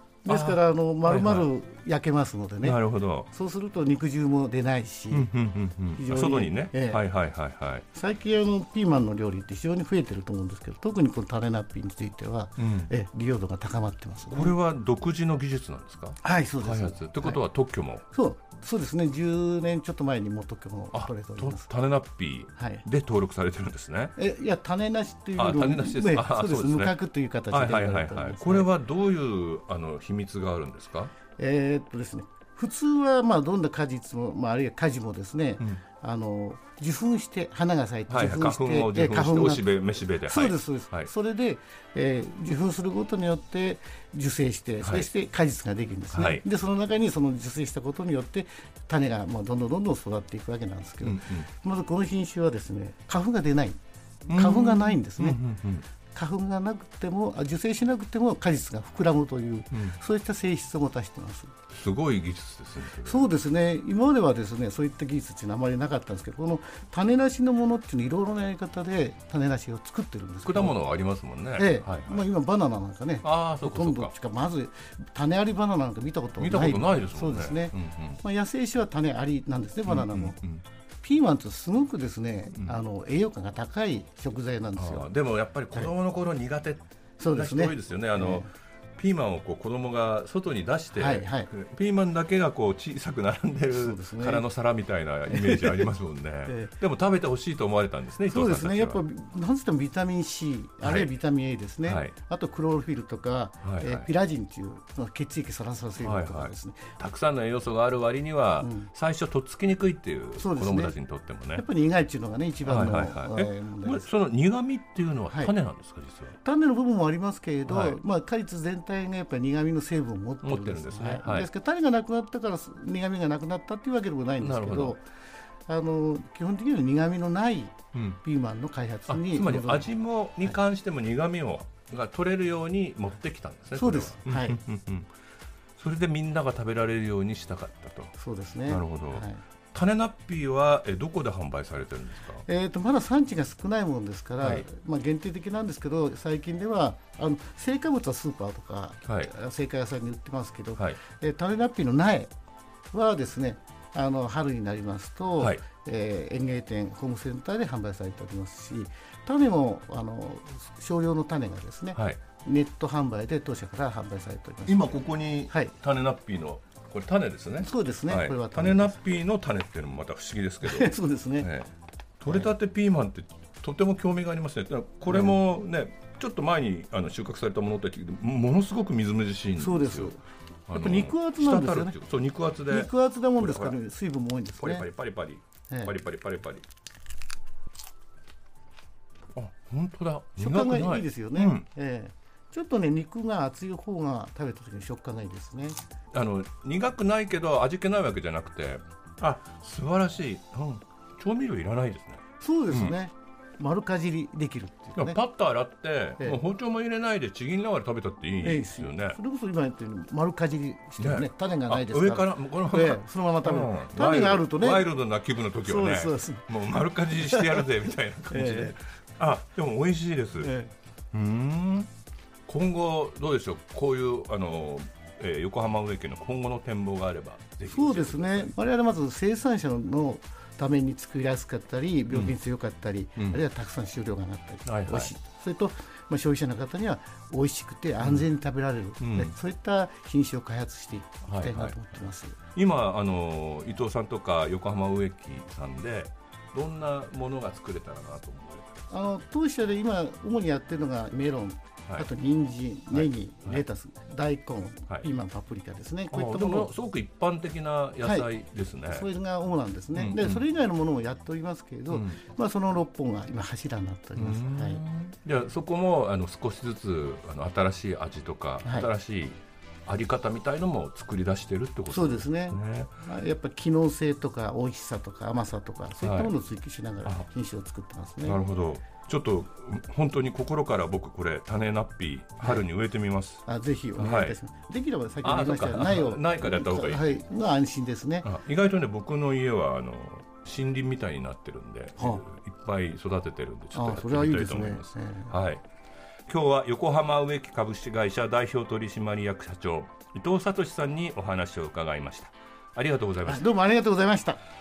ですからあの丸はい々焼けますのでね、なるほど。そうすると肉汁も出ないし、うんうんうんうん非常あに外にね、ええはいはいはいはい。最近あのピーマンの料理って非常に増えてると思うんですけど特にこの種ナッピーについては、うんえ利用度が高まってます、ね、これは独自の技術なんですかはいそうです開発ってことは特許も、そうそうですね10年ちょっと前にもう特許もあ取れておりとます種ナッピはいーで登録されてるんですね、えいや種なしというあの種なしですねあそうでそすうですね無角という形ではいはいやらはれいておりはいますこれはどういうあの秘密があるんですかえーっとですね普通はまあどんな果実も、まあ、あるいは果樹もですね、あの受粉して花が咲いてはい受花粉して、粉を受え粉しておしべめしべでそうですそうです、はいそれで、えー受粉することによって受精してそして果実ができるんですね、はいでその中にその受精したことによって種がもうどんどんどんどん育っていくわけなんですけど、うんうんまずこの品種はですね花粉が出ない花粉がないんですね、うんうん花粉がなくてもあ受精しなくても果実が膨らむという、そういった性質を持たしてますすごい技術ですねそれそうですね今まではですねそういった技術っていうのはあまりなかったんですけどこの種なしのものっていうのいろいろなやり方で種なしを作ってるんですけど果物はありますもんね、ええはいまあ、はい、今バナナなんかねああそほうかとそんうどかしかまず種ありバナナなんか見たことない見たことないですもんねそうですね、うんうんまあ、野生種は種ありなんですねバナナも、うんうんピーマンってすごくですね、んあの栄養価が高い食材なんですあよーでもやっぱり子供の頃苦手そうなです人多いねですよね。あの、ピーマンをこう子供が外に出して、はいはいピーマンだけがこう小さく並んでそるうですね空の皿みたいなイメージありますもんね。 えでも食べてほしいと思われたんですね。伊藤そうでさんすたねちやはっぱなんつってもビタミン C あるいはビタミン A ですね、はいあとクロロフィルとか、いはいえーピラジンっていうまあ血液サラサ成分とかですね、たくさんの栄養素がある割には、最初とっつきにくいっていう子そうですね供たちにとってもねやっ。ぱり苦いっていうのがね一番の、はいはいはい。ええー問題まですその苦味っていうのははい種なんですか、実は。種の部分もありますけれど、はいまあ、果実全体がやっぱり苦味の成分を持って持るんですってるんですねははいいですけど種がなくなったから苦味がなくなったっていうわけでもないんですけなどるほあの基本的には苦味のないうん。ピーマンの開発あにつまり臨んで味もに関しても苦味をが取れるように持ってきたんですね。そうですこれははい。うんうんうんそれでみんなが食べられるようにしたかったと。そうですねなるほどはい種ナッピーはえどこで販売されてるんですか。えー、とまだ産地が少ないものですから、はいまあ、限定的なんですけど最近ではあの成果物はスーパーとか、はい成果屋さんに売ってますけど、はい。えー、種ラッピーの苗はですねあの春になりますと、はいえー園芸店ホームセンターで販売されておりますし種もあの少量の種がですね、はい。ネット販売で当社から販売されております今ここにはい種ナッピーのこれ種ですね。そうですね、はいこれは種ナッピーの種っていうのもまた不思議ですけど。 ですそうですね、ええ取れたてピーマンってとても興味がありますね。だからこれもね。ちょっと前にあの収穫されたものって聞いてものすごくみずみずしいんですよ。そうですあのやっぱ肉厚なんです滴よねるっていうそう肉厚で肉厚なもんですから、ね、水分も多いんですパリねパリパリパリ、ええパリパリパリパリ。あ、本当だ。食感苦くながいいですよね、うんええちょっとね肉が厚い方が食べた時に食感がいいですねあの苦くないけど味気ないわけじゃなくて、あ、素晴らしい。うん、調味料いらないですね。そうですね、丸かじりできるっていうだかかねらパッと洗って、ええもう包丁も入れないでちぎりながら食べたっていいええですよね。それこそ今言ったように丸かじりしてもねね種があないですから上からもうこのええそのまま食べる、うん種があるとねワイルドワイルドな気分の時はねそうですそうもう丸かじりしてやるぜみたいな感じで、 えあでも美味しいです、えうーん今後どうでしょうこういうあの、えー横浜植木の今後の展望があればぜえひそうですね我々まず生産者のために作りやすかったり病気に強かったり、うんあるいはたくさん収量が上がったり、はいはい美味しいそれと、まあ、消費者の方には美味しくて安全に食べられる、うんねそういった品種を開発していきたいなと思ってます、今あの伊藤さんとか横浜植木さんでどんなものが作れたらなと思われてますあの当社で今主にやってるのがメロン、はいあと人参、はいネギ、はいレタス、大根、はいピーマン、パプリカですね。こういっあたでものもをすごく一般的な野菜ですね、それが主なんですね、うんうんでそれ以外のものもやっておりますけれど、うんまあ、その6本が今柱になっております、はい、じゃあそこもあの少しずつあの新しい味とか、はい新しいあり方みたいのも作り出してるってことそうですね、ね。まあやっぱり機能性とか美味しさとか甘さとかそういったものを追求しながらはい品種を作ってますね、なるほど。ちょっと本当に心から僕これ種ナッピー春に植えてみます。あぜひお願いいたします、できれば先ほど言いましたあそよううかに苗を苗からやった方がいいはい、が安心ですねあ意外とね僕の家はあの森林みたいになってるんで、はいっぱい育ててるんでちょっあとそやれっはてみいいたいでとす思いねます。はい。今日は横浜植木株式会社代表取締役社長伊藤聡さんにお話を伺いました。ありがとうございまあした。どうもありがとうございました